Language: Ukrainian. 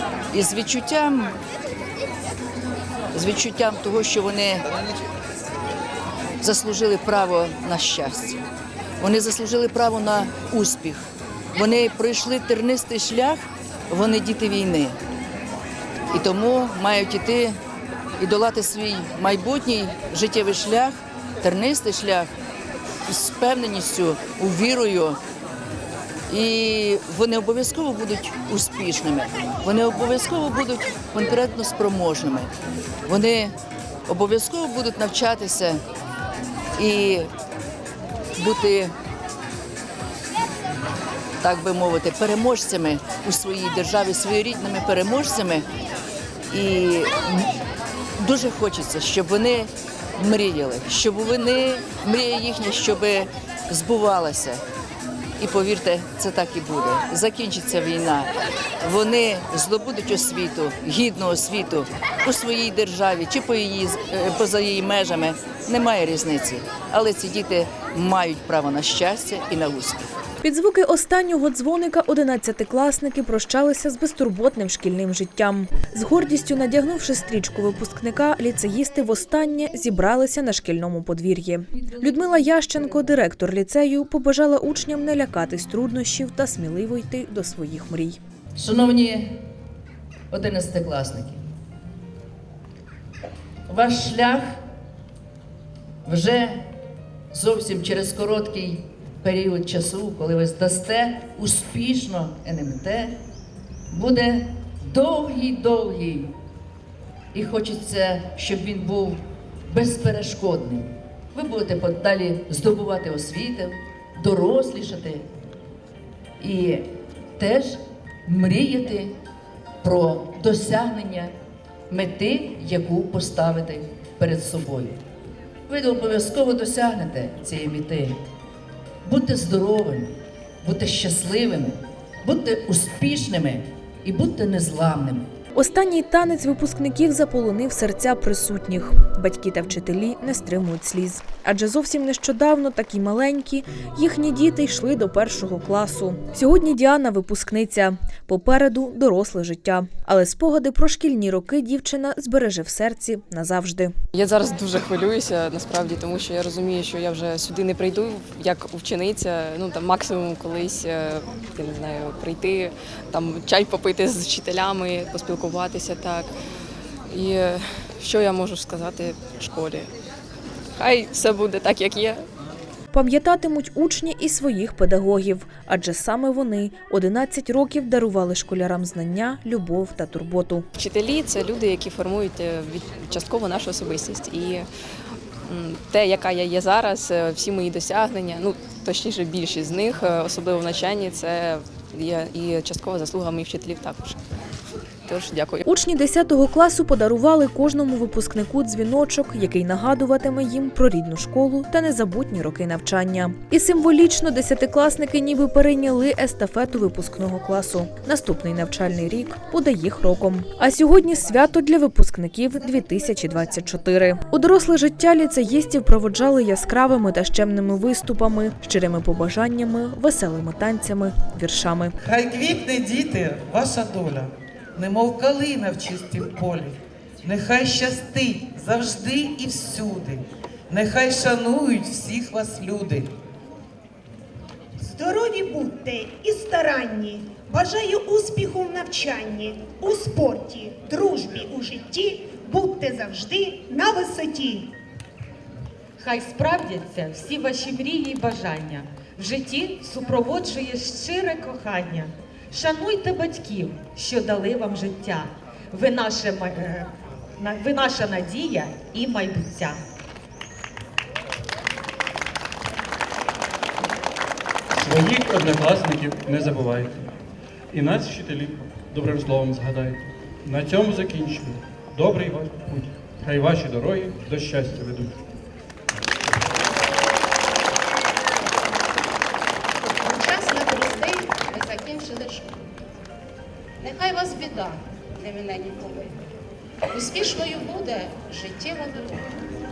із відчуттям, з відчуттям того, що вони заслужили право на щастя. Вони заслужили право на успіх. Вони пройшли тернистий шлях, вони діти війни. І тому мають іти і долати свій майбутній життєвий шлях, тернистий шлях з впевненістю, вірою. І вони обов'язково будуть успішними. Вони обов'язково будуть конкретно спроможними. Вони обов'язково будуть навчатися і бути, так би мовити, переможцями у своїй державі, своєрідними переможцями. І дуже хочеться, щоб вони мріяли, щоб вони, мрія їхня, щоб збувалася. І повірте, це так і буде. Закінчиться війна. Вони здобудуть освіту, гідну освіту у своїй державі чи по її е, поза її межами. Немає різниці. Але ці діти мають право на щастя і на успіх. Під звуки останнього дзвоника одинадцятикласники прощалися з безтурботним шкільним життям. З гордістю надягнувши стрічку випускника, ліцеїсти востаннє зібралися на шкільному подвір'ї. Людмила Ященко, директор ліцею, побажала учням не лякатись труднощів та сміливо йти до своїх мрій. Шановні одинадцятикласники, ваш шлях вже зовсім через короткий період часу, коли ви здасте успішно НМТ, буде довгий-довгий. І хочеться, щоб він був безперешкодний. Ви будете далі здобувати освіту, дорослішати і теж мріяти про досягнення мети, яку поставите перед собою. Ви обов'язково досягнете цієї міти. Будьте здоровими, будьте щасливими, будьте успішними і будьте незламними. Останній танець випускників заполонив серця присутніх. Батьки та вчителі не стримують сліз. Адже зовсім нещодавно, такі маленькі, їхні діти йшли до першого класу. Сьогодні Діана випускниця. Попереду доросле життя. Але спогади про шкільні роки дівчина збереже в серці назавжди. Я зараз дуже хвилююся насправді, тому що я розумію, що я вже сюди не прийду як вчениця. Ну там максимум колись е, я не знаю, прийти там чай попити з вчителями, поспілкуватися так. І що я можу сказати в школі? Хай все буде так, як є. Пам'ятатимуть учні і своїх педагогів, адже саме вони 11 років дарували школярам знання, любов та турботу. Вчителі це люди, які формують е, частково нашу особистість. І те, яка я є зараз, е, всі мої досягнення, ну точніше, більшість з них, е, особливо в навчанні, це є і часткова заслуга моїх вчителів також. Тож дякую. Учні 10 класу подарували кожному випускнику дзвіночок, який нагадуватиме їм про рідну школу та незабутні роки навчання. І символічно десятикласники ніби перейняли естафету випускного класу. Наступний навчальний рік буде їх роком. А сьогодні свято для випускників 2024. У доросле життя ліцеїстів проводжали яскравими та щемними виступами, щирими побажаннями, веселими танцями, віршами. Хай квітне, діти, ваша доля, немов калина в чистім полі. Нехай щастить завжди і всюди. Нехай шанують всіх вас люди. Здорові будьте і старанні. Бажаю успіху в навчанні, у спорті, дружбі у житті. Будьте завжди на висоті. Хай справдяться всі ваші мрії й бажання. В житті супроводжує щире кохання. Шануйте батьків, що дали вам життя. Ви, наше, е, ви наша надія і майбуття. Своїх однокласників не забувайте. І нас, вчителів, добрим словом згадайте. На цьому закінчимо. Добрий ваш путь. Хай ваші дороги до щастя ведуть. Нехай вас біда не мене ніколи. Успішною буде життєва дорога.